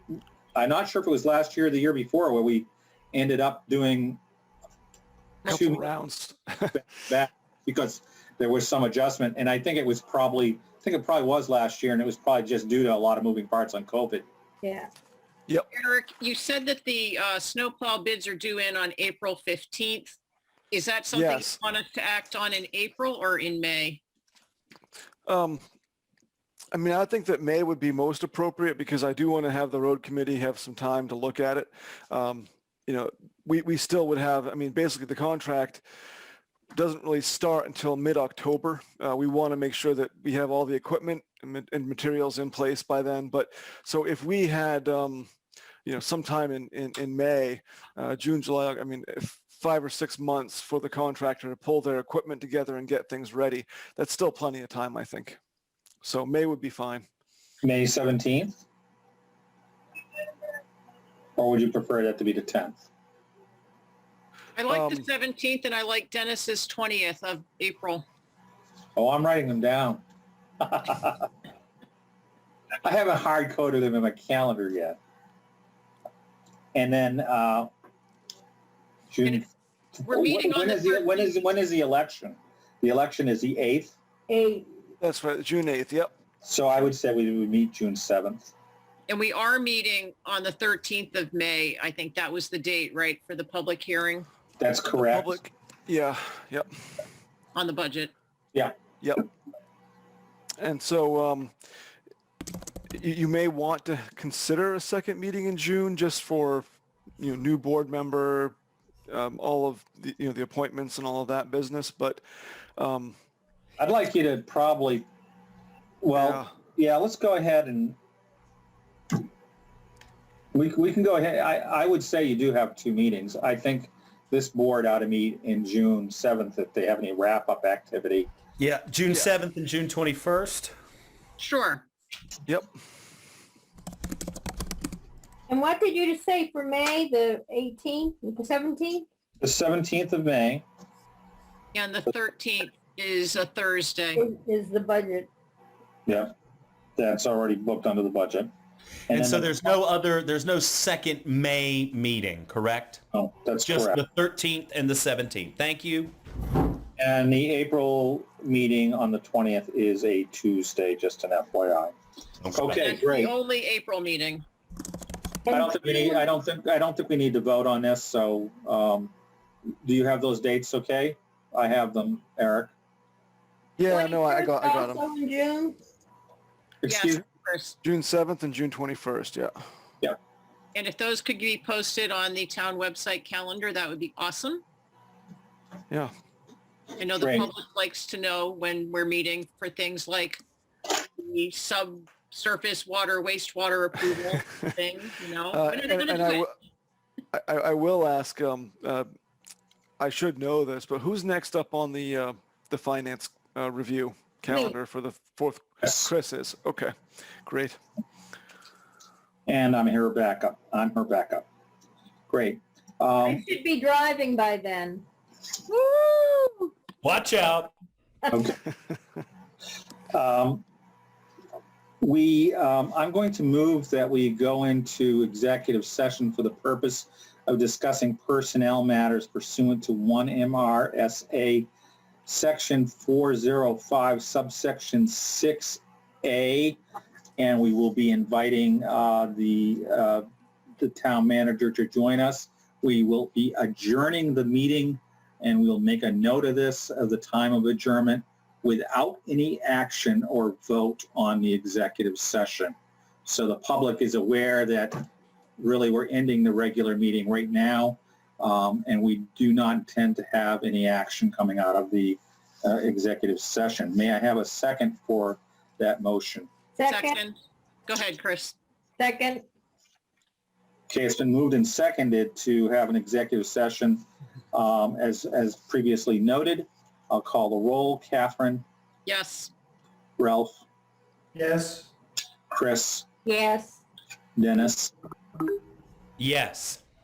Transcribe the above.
I'm not sure if it was last year or the year before where we ended up doing Couple two rounds. back because there was some adjustment. And I think it was probably, I think it probably was last year and it was probably just due to a lot of moving parts on COVID. Yeah, Eric, you said that the uh, snowplow bids are due in on April 15th. Is that something you Yes. want us to act on in April or in May? Um, I mean, I think that May would be most appropriate because I do want to have the road committee have some time to look at it. Um, you know, we, we still would have, I mean, basically the contract doesn't really start until mid-October. Uh, we want to make sure that we have all the equipment and, ma- and materials in place by then. But so if we had, um, you know, sometime in, in, in May, uh, June, July, I mean, if five or six months for the contractor to pull their equipment together and get things ready that's still plenty of time, I think. So May would be fine. May 17th? Or would you prefer that to be the 10th? I like the Um, 17th and I like Dennis's 20th of April. Oh, I'm writing them down. I haven't hard coded them in my calendar yet. And then, uh, June. we're meeting on Oh, When the is the, when is, when is the election? The election is the 8th, eight, That's right, June 8th, yep. so I would say we would meet June 7th. And we are meeting on the 13th of May. I think that was the date, right, for the public hearing That's correct. Public, yeah, yep, on the budget? yep. And so um, you, you may want to consider a second meeting in June just for, you know, new board member, um, all of the, you know, the appointments and all of that business, but um, I'd like you to probably, well, yeah, Yeah, let's go ahead and we, we can go ahead. I, I would say you do have two meetings. I think this board ought to meet in June 7th if they have any wrap-up activity. Yeah, June Yeah. 7th and June 21st. Sure. yep, and what did you just say for May, the eighteenth, the seventeenth? The 17th of May, And the 13th is a Thursday. Is the budget, yeah, that's already booked under the budget. And, then so the- there's no other, there's no second May meeting, correct? oh, That's Just correct. the 13th and the 17th. Thank you. And the April meeting on the 20th is a Tuesday, just an FYI. Okay, That's great. The only April meeting. I don't think we need, I don't think, I don't think we need to vote on this, so, um, do you have those dates okay? I have them, Eric. yeah, no, I I got, I got 21st them. also in June, Excuse, Yes, Chris. June 7th and June 21st, yeah. And if those could be posted on the town website calendar, that would be awesome. Yeah. I know the Great. public likes to know when we're meeting for things like the subsurface water, wastewater approval thing, you know? Uh, When are they and, gonna and do I, w- it? I- I, I will ask. Um, uh, I should know this, but who's next up on the uh, the finance uh, review calendar for the fourth? Yes. Chris is okay. Great. and I'm her backup, I'm her backup. Great. I Um, should be driving by then. Woo! Watch out. okay. Um, we, um, I'm going to move that we go into executive session for the purpose of discussing personnel matters pursuant to one MRSA section four zero five subsection six A. And we will be inviting, uh, the, uh, the town manager to join us. We will be adjourning the meeting and we'll make a note of this of the time of adjournment without any action or vote on the executive session. So the public is aware that really we're ending the regular meeting right now, um, and we do not intend to have any action coming out of the uh, executive session. May I have a second for that motion? Second, Second. Go ahead, Chris. second, Okay, it's been moved and seconded to have an executive session um, as, as previously noted. I'll call the roll. Catherine, Yes. Ralph, Yes. Chris, yes. Dennis. Yes.